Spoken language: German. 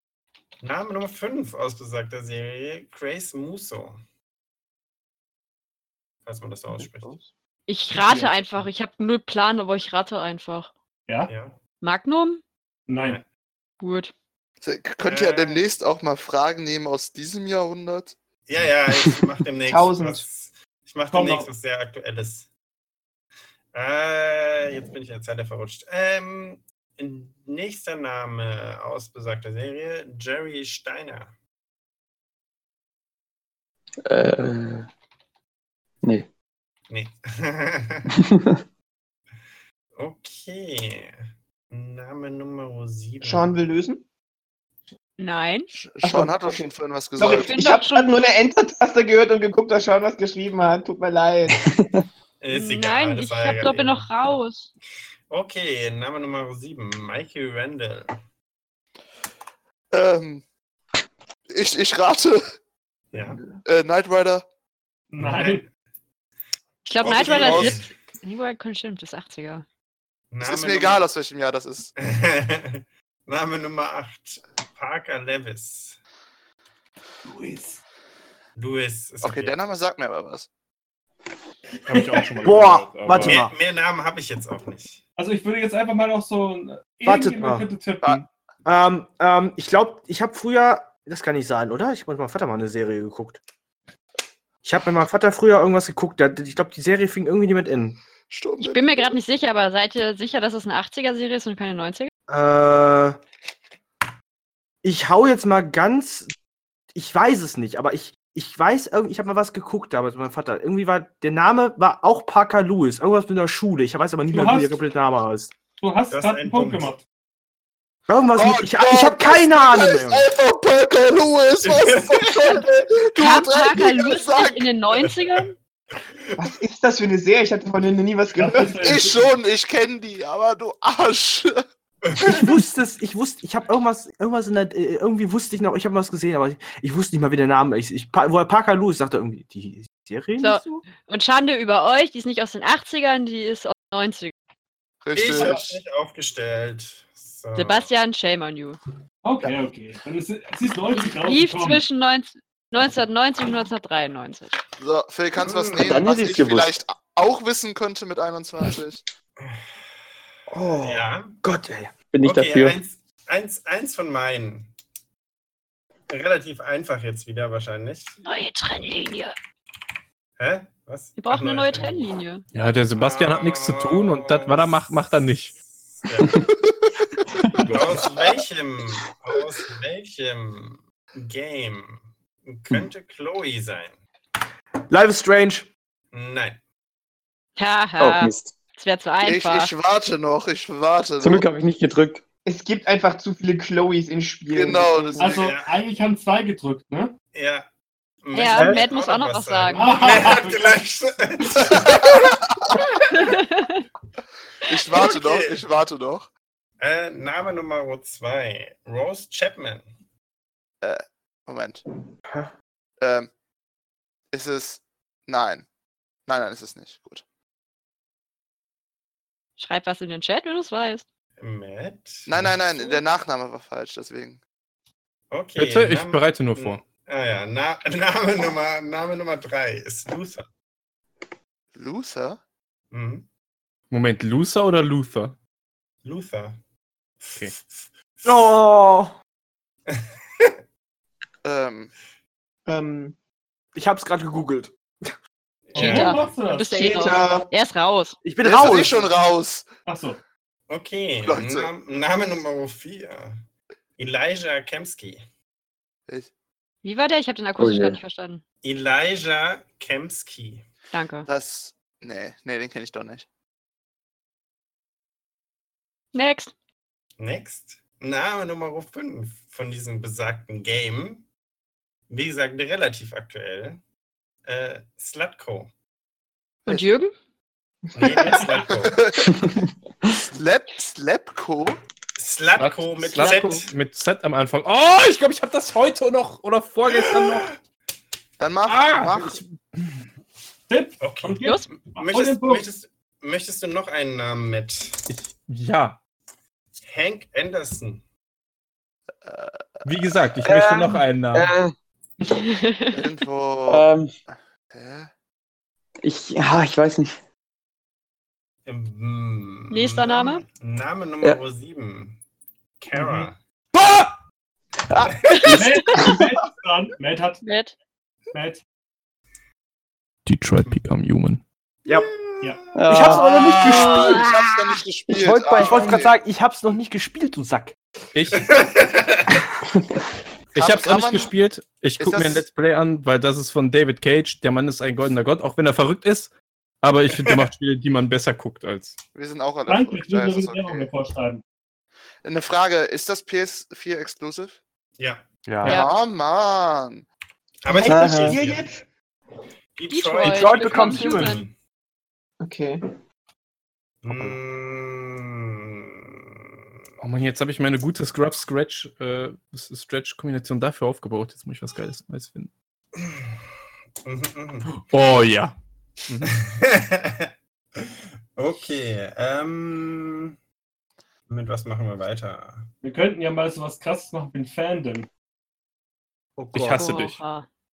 Name Nummer 5 aus besagter Serie, Grace Musso. Falls man das so ausspricht. Ich rate einfach. Ich habe null Plan, aber ich rate einfach. Ja? Ja. Magnum? Nein. Gut. Ihr Könnt ihr ja Äh. demnächst auch mal Fragen nehmen aus diesem Jahrhundert? Ja, ja, ich mache demnächst Tausend. was. Ich mache Komm demnächst noch. was sehr Aktuelles. Äh, jetzt bin ich in der Zeile verrutscht. Ähm, nächster Name aus besagter Serie, Jerry Steiner. Äh, nee. Nee. okay. Name Nummer 7. Sean will lösen. Nein. Sch- Ach so, Sean hat doch okay. schon vorhin was Sorry, gesagt. bin ich doch habe schon- schon nur eine Enter-Taste gehört und geguckt, dass Sean was geschrieben hat. Tut mir leid. Ist egal. Nein, das ich war ja hab, gerade glaube eben. noch raus. Okay, Name Nummer 7. Michael Randall. Ähm, ich, ich rate Ja. äh, Knight Rider. Nein. Ich glaube, Brauch Knight ich Rider raus? ist jetzt- New Icon stimmt, ist Es 80er. Name ist mir Nummer- egal, aus welchem Jahr das ist. Name Nummer 8. Parker Levis. Luis. Louis. Ist Okay, der Name sagt mir aber was. Hab ich auch schon mal Boah, gehört, aber- warte mal. Mehr, mehr Namen habe ich jetzt auch nicht. Also ich würde jetzt einfach mal noch so ein Wartet irgendjemand mal. könnte tippen. Ah. Ähm, ähm, ich glaube, ich habe früher, das kann nicht sein, oder? Ich habe mit meinem Vater mal eine Serie geguckt. Ich habe mit meinem Vater früher irgendwas geguckt. der- Ich glaube, die Serie fing irgendwie damit in. Sturm. Ich bin mir gerade nicht sicher, aber seid ihr sicher, dass es eine 80er-Serie ist und keine 90er? Äh, ich hau jetzt mal ganz. Ich weiß es nicht, aber ich, ich weiß, irgend- ich habe mal was geguckt damals mit meinem Vater. Irgendwie war, der Name war auch Parker Lewis. Irgendwas mit der Schule. Ich weiß aber nicht Du mehr, wie der hast- komplette Name heißt. Du hast Das ist gerade ein einen Punkt Punkt. gemacht. Irgendwas Oh mit, ich, ich habe Gott, keine Ahnung Das ist mehr. einfach Parker Lewis. Was ist das denn? Du Kam halt dreckiger Parker Lewis Sack. nicht in den 90ern? Was ist das für eine Serie? Ich hatte von denen nie was Das gehört. ist ein- Ich schon, ich kenne die, aber du Arsch. Ich wusste es, ich wusste, ich habe irgendwas, irgendwas in der, äh, irgendwie wusste ich noch, ich habe was gesehen, aber ich, ich wusste nicht mal, wie der Name ist. Ich, Pa- wo er Parker Lewis sagte irgendwie, die Serie? So. nicht So. Und Schande über euch, die ist nicht aus den 80ern, die ist aus den 90ern. Ich habe es Richtig. nicht aufgestellt. So. Sebastian, shame on you. Okay, okay. Dann ist, es ist Lief 90 rausgekommen. zwischen 19 1990 und 1993. So, Phil, kannst du was Dann nehmen, hätte was ich's ich gewusst. vielleicht auch wissen könnte mit 21? Oh Ja. Gott, ey. Bin ich dafür. Eins, eins, eins von meinen. Relativ einfach jetzt wieder wahrscheinlich. Neue Trennlinie. Hä? Was? Wir brauchen Ach, eine neue Trennlinie. Ja, der Sebastian hat nichts zu tun und das, was er macht, macht er nicht. Ja. Aus welchem, aus welchem Game könnte Chloe sein? Life is Strange. Nein. Oh, Ah. Haha, Mist. das wäre zu Ich, ich einfach. warte noch, ich warte Zum noch. Glück habe ich nicht gedrückt. Es gibt einfach zu viele Chloes in Spielen. Genau, das Also Ja. eigentlich haben zwei gedrückt, ne? Ja. Ja, Matt Matt muss auch noch was sagen. Matt hat gleich. ich warte Okay. noch, ich warte noch. äh, Name Nummer 2. Rose Chapman. Moment. Hä? Ähm, ist es. Nein. Nein, nein, ist es nicht. Gut. Schreib was in den Chat, wenn du es weißt. Matt. Nein, nein, nein, der Nachname war falsch, deswegen. Okay. Bitte, ich Name- bereite nur vor. Ah ja, Na Name Nummer Name Nummer 3 ist Luther. Luther? Mhm. Moment, Luther oder Luther? Luther. Okay. Oh. Ähm, Ähm, Ich hab's gerade gegoogelt. Warum Cheater. machst du Du das? bist ja eh raus. Peter, Er ist raus. Ich bin der ist raus. eh schon raus. Achso. Okay, Leute. Nam Name Nummer 4. Elijah Kemsky. Wie war der? Ich habe den akustisch Oh je. gar nicht verstanden. Elijah Kemsky. Danke. Das. Nee, nee, den kenne ich doch nicht. Next. Next. Name Nummer 5 von diesem besagten Game. Wie gesagt, relativ aktuell. Äh, Slutco. Und Jürgen? Nee, nicht Slutco. Slap, Slapco? Slutco mit Slatko Z. mit Z am Anfang. Oh, ich glaube, ich habe das heute noch oder vorgestern noch. Dann mach, Ah, mach. ich, Tipp. Okay. Und jetzt? Los. Hol den Möchtest, Punkt. möchtest, möchtest du noch einen Namen mit? ja. Hank Anderson. Wie gesagt, ich möchte Ähm, noch einen Namen. Äh, Irgendwo. ähm, Hä? ich, ah, ich weiß nicht. Ähm, Nächster Name? Name Nummer 7. Kara. Matt, Matt ist dran. Matt hat. Matt. Matt. Detroit Become Human. Ich hab's Ah, aber noch nicht Ich gespielt. hab's noch nicht gespielt. Ich wollte ah, ich wollte okay. gerade sagen, ich hab's noch nicht gespielt, du Sack. Ich, ich Kann- hab's kann auch nicht man- gespielt. Ich Ist gucke mir das- ein Let's Play an, weil das ist von David Cage. Der Mann ist ein goldener Gott, auch wenn er verrückt ist. Aber ich finde, der macht Spiele, die man besser guckt als. Wir sind auch alle. Danke, verrückt, ich da würde ist es das auch okay. mir vorschreiben. Eine Frage: Ist das PS4 exclusive? ja. Ja. Ja. Oh Mann. Aber ich Aha. verstehe Hier hier jetzt. jetzt? Detroit, Detroit becomes human. Okay. Mm. Oh man, jetzt habe ich meine gute äh, Scrub-Scratch-Stretch-Kombination dafür aufgebaut. Jetzt muss ich was Geiles Neues finden. Mhm, mhm. Oh ja. okay. Ähm, mit was machen wir weiter? Wir könnten ja mal so was krasses machen wie ein Fandom. Oh Ich hasse dich. Oha.